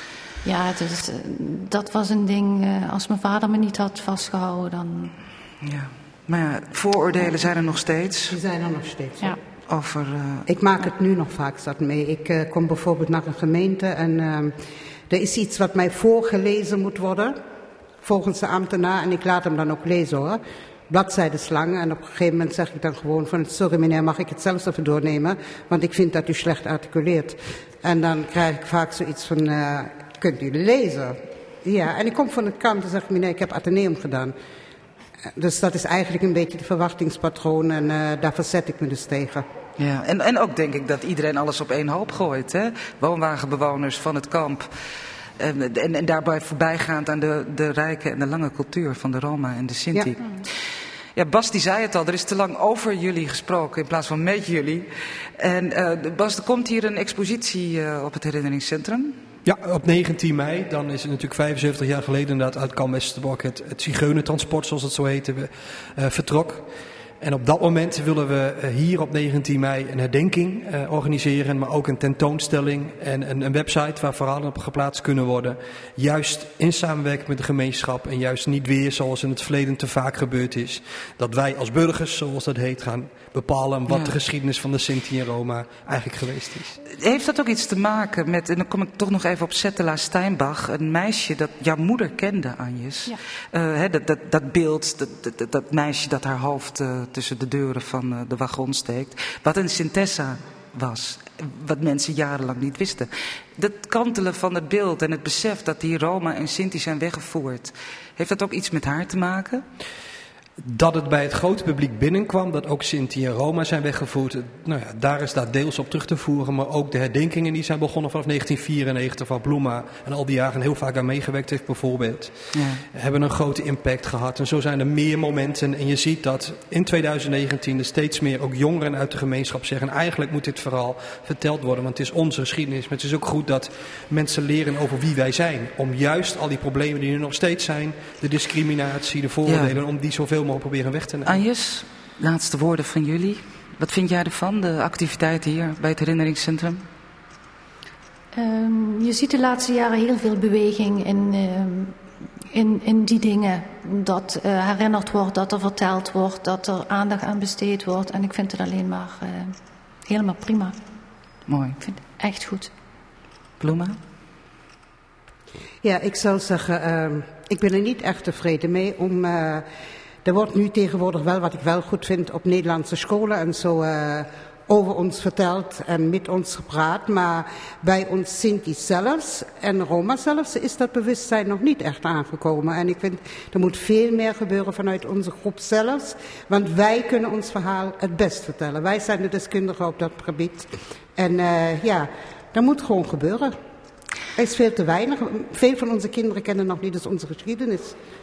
Ja, dus, dat was een ding. Als mijn vader me niet had vastgehouden, dan. Ja, maar ja, vooroordelen zijn er nog steeds. Die zijn er nog steeds. Ja. Over. Uh... Ik maak het nu nog vaak zat mee. Ik uh, kom bijvoorbeeld naar een gemeente en uh, er is iets wat mij voorgelezen moet worden. Volgens de ambtenaar. En ik laat hem dan ook lezen hoor. Bladzijden slang. En op een gegeven moment zeg ik dan gewoon van... Sorry meneer, mag ik het zelfs even doornemen? Want ik vind dat u slecht articuleert. En dan krijg ik vaak zoiets van... Uh, kunt u lezen? Ja, en ik kom van de kant en zeg meneer, ik heb ateneum gedaan. Dus dat is eigenlijk een beetje de verwachtingspatroon. En uh, daar verzet ik me dus tegen. Ja, en, en ook denk ik dat iedereen alles op één hoop gooit. Hè? Woonwagenbewoners van het kamp. En, en, en, daarbij voorbijgaand aan de, de rijke en de lange cultuur van de Roma en de Sinti. Ja. Ja. Bas die zei het al, er is te lang over jullie gesproken in plaats van met jullie. En uh, Bas, er komt hier een expositie uh, op het herinneringscentrum. Ja, op 19 mei, dan is het natuurlijk 75 jaar geleden inderdaad uit Kamp Westerbork het, het zoals het zo heette, uh, vertrok. En op dat moment willen we hier op 19 mei een herdenking uh, organiseren, maar ook een tentoonstelling en een, website waar verhalen op geplaatst kunnen worden. Juist in samenwerking met de gemeenschap en juist niet weer zoals in het verleden te vaak gebeurd is. Dat wij als burgers, zoals dat heet, gaan bepalen wat ja. de geschiedenis van de Sinti en Roma eigenlijk geweest is. Heeft dat ook iets te maken met, en dan kom ik toch nog even op Settela Steinbach, een meisje dat jouw moeder kende, Anjes. Ja. Uh, hè, dat, dat, dat beeld, dat, dat, dat, meisje dat haar hoofd uh, tussen de deuren van uh, de wagon steekt. Wat een Sintessa was. Wat mensen jarenlang niet wisten. Dat kantelen van het beeld en het besef dat die Roma en Sinti zijn weggevoerd. Heeft dat ook iets met haar te maken? Dat het bij het grote publiek binnenkwam, dat ook Sinti en Roma zijn weggevoerd. Nou ja, daar is daar deels op terug te voeren. Maar ook de herdenkingen die zijn begonnen vanaf 1994, waar Bloema en al die jaren heel vaak aan meegewerkt heeft bijvoorbeeld. Ja. Hebben een grote impact gehad. En zo zijn er meer momenten. En je ziet dat in 2019 er steeds meer ook jongeren uit de gemeenschap zeggen. Eigenlijk moet dit verhaal verteld worden, want het is onze geschiedenis. Maar het is ook goed dat mensen leren over wie wij zijn. Om juist al die problemen die er nog steeds zijn, de discriminatie, de vooroordelen, ja. om die zoveel mogelijk proberen weg te nemen. Anjes, laatste woorden van jullie. Wat vind jij ervan, de activiteiten hier bij het herinneringscentrum? Um, je ziet de laatste jaren heel veel beweging in, um, in, in die dingen. Dat uh, herinnerd wordt, dat er verteld wordt, dat er aandacht aan besteed wordt. En ik vind het alleen maar uh, helemaal prima. Mooi. Ik vind het echt goed. Bloema? Ja, ik zou zeggen, uh, ik ben er niet echt tevreden mee om... Er wordt nu tegenwoordig wel, wat ik wel goed vind, op Nederlandse scholen en zo uh, over ons verteld en met ons gepraat. Maar bij ons Sinti zelfs en Roma zelfs is dat bewustzijn nog niet echt aangekomen. En ik vind, er moet veel meer gebeuren vanuit onze groep zelfs. Want wij kunnen ons verhaal het best vertellen. Wij zijn de deskundigen op dat gebied. En uh, ja, dat moet gewoon gebeuren. Er is veel te weinig. Veel van onze kinderen kennen nog niet eens onze geschiedenis.